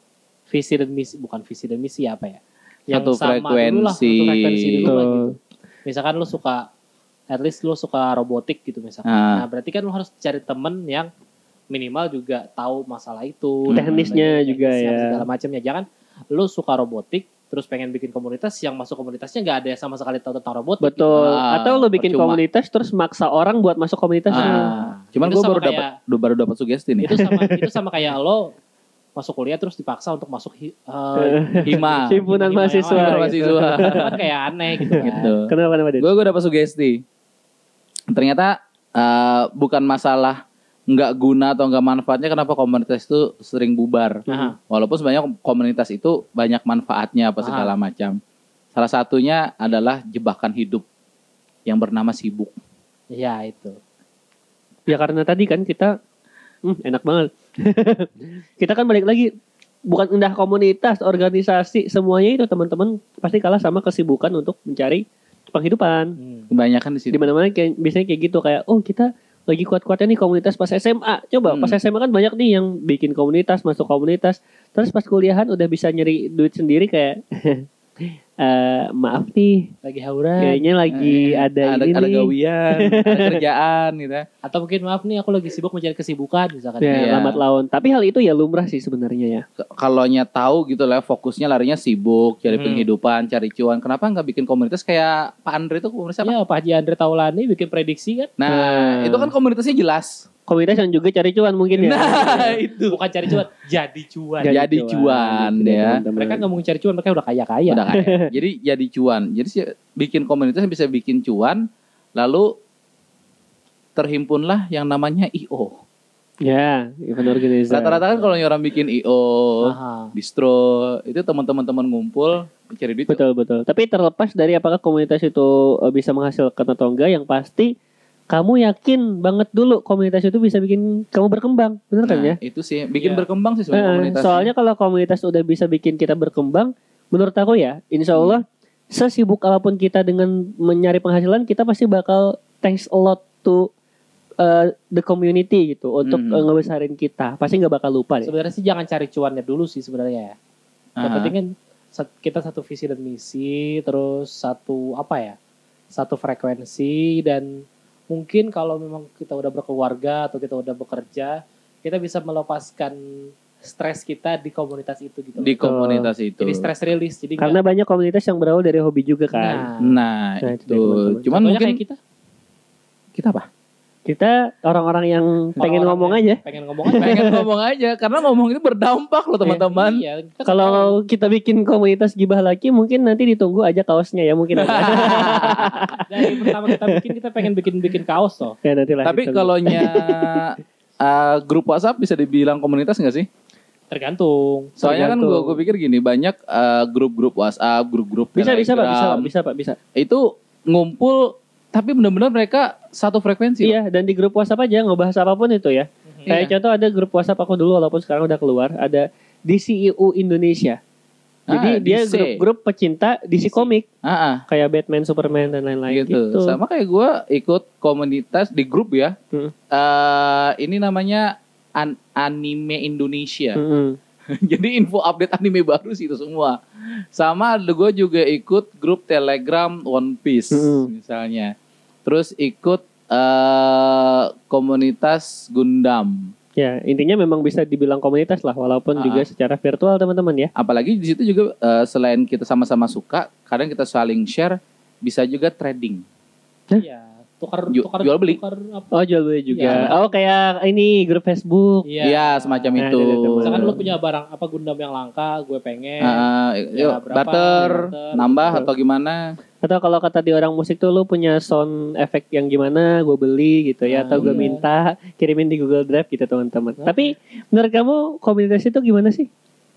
visi dan misi bukan visi dan misi apa ya? Satu dulu lah, frekuensi. satu frekuensi dulu lah gitu. Misalkan lu suka at least lu suka robotik gitu misalkan. Ah. Nah, berarti kan lu harus cari temen yang minimal juga tahu masalah itu, Teknisnya dan juga teknisnya, ya. segala macamnya. Jangan lu suka robotik terus pengen bikin komunitas yang masuk komunitasnya nggak ada yang sama sekali tahu tentang robotik. gitu. Betul. Ah, atau lu bikin percuma. komunitas terus maksa orang buat masuk komunitasnya. Ah, cuman gue baru dapat baru dapat sugesti nih Itu sama itu sama kayak lo masuk kuliah terus dipaksa untuk masuk hi- eh, hima Himpunan mahasiswa. Himpunan gitu. mahasiswa. itu kan kayak aneh gitu. kan. gitu Kenapa kenapa gue gue dapat sugesti ternyata eh, bukan masalah nggak guna atau nggak manfaatnya kenapa komunitas itu sering bubar Nah, walaupun sebenarnya komunitas itu banyak manfaatnya apa segala macam salah satunya adalah jebakan hidup yang bernama sibuk ya itu. Ya karena tadi kan kita hmm, enak banget. kita kan balik lagi bukan indah komunitas, organisasi, semuanya itu teman-teman pasti kalah sama kesibukan untuk mencari penghidupan. Hmm. kebanyakan di situ Di mana-mana kayak biasanya kayak gitu kayak oh kita lagi kuat-kuatnya nih komunitas pas SMA. Coba Hmm. pas SMA kan banyak nih yang bikin komunitas, masuk komunitas. Terus pas kuliahan udah bisa nyari duit sendiri kayak eh maaf nih, Lagi hauran. kayaknya lagi Eh, ada, ada, ini ada gawian ada kerjaan gitu ya. Atau mungkin maaf nih aku lagi sibuk mencari kesibukan misalkan. Ya, Iya. lambat laun. Tapi hal itu ya lumrah sih sebenarnya ya. Kalau nya tahu gitu lah fokusnya larinya sibuk cari Hmm. penghidupan cari cuan kenapa nggak bikin komunitas kayak Pak Andre itu komunitas apa Ya Pak Haji Andre Taulani bikin prediksi kan. nah Nah. itu kan komunitasnya jelas Komunitas yang juga cari cuan mungkin ya. nah itu Bukan cari cuan, jadi cuan. Jadi jadi cuan, gitu ya. teman-teman. Mereka nggak mau cari cuan, mereka udah kaya-kaya. udah kaya jadi jadi cuan jadi sih bikin komunitas yang bisa bikin cuan lalu terhimpunlah yang namanya IO Ya, event organizer. Rata-rata kan kalau orang bikin IO, Aha. distro, itu teman-teman teman ngumpul cari duit. Betul betul. Tapi terlepas dari apakah komunitas itu eh, bisa menghasilkan atau enggak, yang pasti kamu yakin banget dulu komunitas itu bisa bikin kamu berkembang, bener kan Nah, ya? itu sih bikin Iya. berkembang sih sebenarnya komunitas. soalnya kalau komunitas udah bisa bikin kita berkembang, menurut aku ya, insya Allah sesibuk apa pun kita dengan mencari penghasilan, kita pasti bakal thanks a lot to uh, the community gitu untuk Hmm. ngebesarin kita. Pasti nggak bakal lupa deh. Sebenarnya sih jangan cari cuannya dulu sih sebenarnya ya. Yang penting kan kita satu visi dan misi, terus satu apa ya? Satu frekuensi dan mungkin kalau memang kita udah berkeluarga atau kita udah bekerja, kita bisa melepaskan stres kita di komunitas itu gitu. di komunitas itu. Jadi stress release. Jadi Karena banyak komunitas yang berawal dari hobi juga kan. nah, Nah, Nah, itu itu. Cuman contohnya mungkin kayak kita kita apa? Kita orang-orang yang pengen Orang-orang ngomong yang aja. pengen ngomong aja. Pengen ngomong aja karena ngomong itu berdampak loh teman-teman. Iya, kita kan tahu. Kalau kita bikin komunitas gibah laki, mungkin nanti ditunggu aja kaosnya ya mungkin. dari pertama kita bikin kita pengen bikin bikin kaos loh. ya nanti lah. Tapi kalau nya uh, grup WhatsApp bisa dibilang komunitas nggak sih? Tergantung. Soalnya kan Tergantung. gue pikir gini banyak uh, grup-grup WhatsApp, grup-grup bisa bisa pak, bisa pak, bisa pak, bisa. Itu ngumpul tapi benar-benar mereka satu frekuensi. Iya, dan di grup WhatsApp aja ngebahas apa pun itu ya. Kayak Iya. contoh ada grup WhatsApp aku dulu walaupun sekarang udah keluar, ada DCIU Indonesia. Jadi Ah, dia grup-grup pecinta DC, DC. komik Ah, ah, kayak Batman, Superman dan lain-lain gitu. gitu. Sama kayak gue ikut komunitas di grup ya. Hmm. Eh, ini namanya An- Anime Indonesia. Mm-mm. Jadi info update anime baru sih itu semua. Sama gue juga ikut grup Telegram One Piece Mm-mm. misalnya. Terus ikut eh komunitas Gundam. Ya, intinya memang bisa dibilang komunitas lah walaupun Ah. juga secara virtual teman-teman ya. Apalagi di situ juga eh, selain kita sama-sama suka, kadang kita saling share, bisa juga trading. Iya. Tukar Ju- tukar jual beli. tukar apa? Oh, jual beli juga. Iya. Oh, kayak ini grup Facebook. Iya, semacam Nah, itu. Misalkan lu punya barang apa Gundam yang langka, gue pengen. Ah, Ya, yuk, berapa, barter, barter, nambah betul. atau gimana? Atau kalau kata di orang musik tuh lu punya sound efek yang gimana, gue beli gitu ya, Nah, atau gue iya. minta kirimin di Google Drive gitu teman-teman. Nah. Tapi menurut kamu komunitas itu gimana sih?